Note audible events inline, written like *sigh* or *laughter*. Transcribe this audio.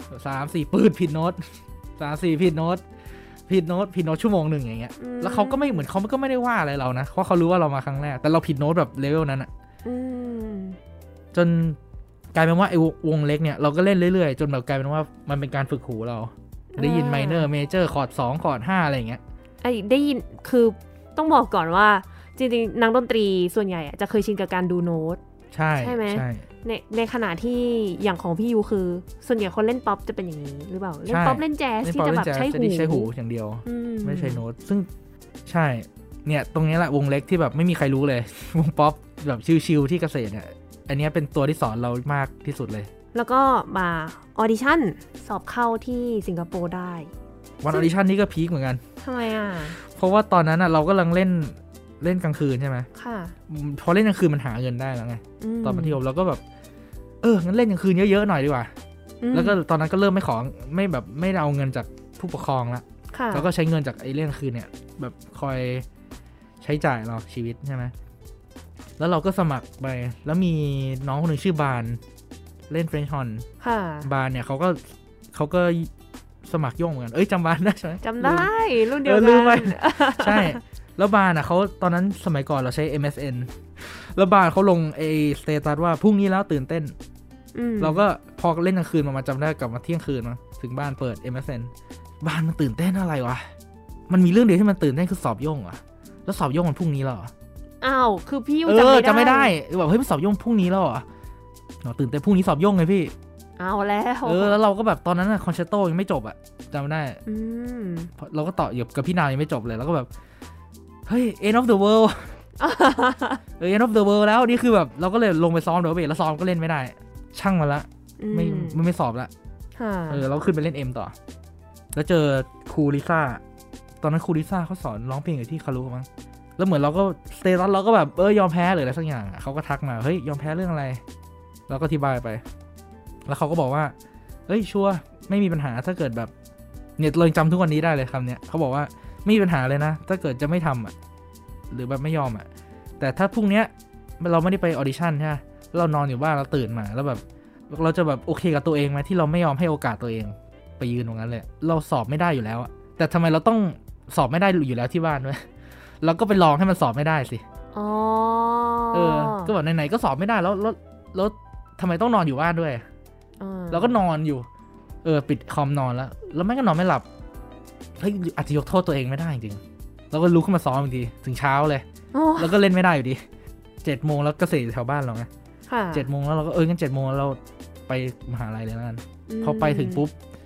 สามสี่ปืดผิดโน้ตสามสี่ผิดโน้ตผิดโน้ตผิดโน้ตชั่วโมงหนึ่งอย่างเงี้ย อื แล้วเขาก็ไม่เหมือนเขาก็ไม่ได้ว่าอะไรเรานะ เพราะเขารู้ว่าเรามาครั้งแรก แต่เราผิดโน้ตแบบเลเวลนั้นอะ อืม จนกลายเป็นว่าไอ้วงเล็กเนี่ย เราก็เล่นเรื่อยๆ จนแบบกลายเป็นว่ามันเป็นการฝึกหูเรา ได้ยินไมเนอร์เมเจอร์คอร์ดสองคอร์ดห้าอะไรอย่างเงี้ย ไอ้ได้ยินคือต้องบอกก่อนว่า จริงๆนักดนตรีส่วนใหญ่อะจะเคยชินกับการดูโน้ต ใช่ ใช่ไหม ใช่ ในในขณะที่อย่างของพี่ยูคือ ส่วนใหญ่คนเล่นป๊อปจะเป็นอย่างนี้ หรือเปล่า เล่น ใช่ ป๊อปเล่นแจ๊ส ไม่ ที่ ปอ จะ เล่ แบ น บ แจ๊ส ใช้ จะ หู ดีใช้หูอย่างเดียว อื ไม่ใช่โน้ต ซึ่งใช่ เนี่ย ตรงนี้แหละวงเล็กที่แบบไม่มีใครรู้เลย *laughs* วงป๊อปแบบชิวๆที่เกษตรเนี่ย อันเนี้ยเป็นตัวที่สอนเรามากที่สุดเลย แล้วก็มาออดิชั่นสอบเข้าที่สิงคโปร์ได้ วัน ซึ่ อง อดิชั่นนี่ก็พีคเหมือนกัน ทำไมอ่ะ เพราะว่าตอนนั้นอ่ะเราก็กำลังเล่นเล่นกลางคืนใช่ไหม ค่ะ พอเล่นกลางคืนมันหาเงินได้แล้วไง ม ตอนมัธยมเราก็แบบ เออ งั้นเล่นกลางคืนเยอะๆหน่อยดีกว่า อืม แล้วก็ตอนนั้นก็เริ่มไม่ขอไม่แบบไม่เอาเงินจากผู้ปกครองละ ค่ะ เราก็ใช้เงินจากไอ้เรื่องคืนเนี่ย แบบคอยใช้จ่ายเราชีวิตใช่ไหมแล้วเราก็สมัครไป แล้วมีน้องคนหนึ่งชื่อบานเล่นเฟรนช์ฮอน ค่ะ บานเนี่ยเขาก็เขาก็สมัครโย่งเหมือนกัน เอ้ยจำบานได้ใช่ไหม จำได้รุ่นเดียว เออลืมไป กัน ใช่ แล้วบานอ่ะเขาตอนนั้นสมัยก่อนเราใช้ MSN แล้วบานเขาลงไอ้สเตตัสว่าพรุ่งนี้แล้วตื่นเต้น อืม เราก็พอเล่นกลางคืนมามาจำได้กลับมาเที่ยงคืนมาถึงบ้านเปิด MSN บ้านมันตื่นเต้นอะไรวะ มันมีเรื่องเดียวที่มันตื่นเต้นคือสอบโย่งเหรอะแล้วสอบโย่งมันพรุ่งนี้แล้วเหรอ อ้าว คือพี่ยู เอ จำ อจำไม่ได้ไม่ได้แบบเฮ้ยมันสอบโย่งพรุ่งนี้แล้วเหรอเนอะตื่นเต้นพรุ่งนี้สอบโย่งไงพี่ เอาแล้ว เออแล้วเราก็แบบตอนนั้นอะคอนแชตโตยังไม่จบอะจำได้ อืม เพราะเราก็ต่ออยู่กับพี่นาวยังไม่จบเลยแล้วก็แบบเฮ้ย end of the *laughs* world เออ end of the world แล้วนี่คือแบบเราก็เลยลงไปซ้อมเดี๋ยวเบสแล้วซ้อมก็เล่นไม่ได้ ช่างมันละไม่ อื ไม่ไม่สอบละ ค่ะ เออเราขึ้นไปเล่นเอ็มต่อ แล้วเจอครูลิซ่า ตอนนั้นครูลิซ่าเขาสอนร้องเพลงอยู่ที่คารุมั้ง แล้วเหมือนเราก็สเตตัสเราก็แบบเออยอมแพ้หรืออะไรสักอย่างอะเขาก็ทักมา เฮ้ยยอมแพ้เรื่องอะไร เราก็อธิบายไป แล้วเขาก็บอกว่า เอ้ยชัวร์ไม่มีปัญหาถ้าเกิดแบบเนี่ยเรายังจำทุกวันนี้ได้เลยคำเนี้ยเขาบอกว่าไม่มีปัญหาเลยนะ ถ้าเกิดจะไม่ทำอ่ะ หรือแบบไม่ยอมอ่ะ แต่ถ้าพรุ่งเนี้ยเราไม่ได้ไปออดิชั่นใช่ไหมเรานอนอยู่บ้านเราตื่นมาแล้วแบบ เราจะแบบโอเคกับตัวเองไหมที่เราไม่ยอมให้โอกาสตัวเอง ไปยืนตรงนั้นเลย เราสอบไม่ได้อยู่แล้วอะแต่ทำไมเราต้องสอบไม่ได้อยู่แล้วที่บ้านด้วย *laughs* เราก็ไปลองให้มันสอบไม่ได้สิ อ๋อ เออ ก็แบบไหนๆก็สอบไม่ได้แล้วแล้วแล้วทำไมต้องนอนอยู่บ้านด้วย อ่า เราก็นอนอยู่ เออ ปิดคอมนอนแล้ว แล้วแม่งก็นอนไม่หลับเฮ้ยอาจจะยกโทษตัวเองไม่ได้จริงๆแล้วก็ลุกขึ้นมาซ้อมอีกทีถึงเช้าเลย *laughs* อ๋อ แล้วก็เล่นไม่ได้อยู่ดีเจ็ดโมงแล้วก็เสร็จแถวบ้านเราไง ค่ะ เจ็ดโมงแล้วเราก็เอองั้นเจ็ดโมงเราไปมหาลัยเลยแล้วกัน ม พอไปถึงปุ๊บ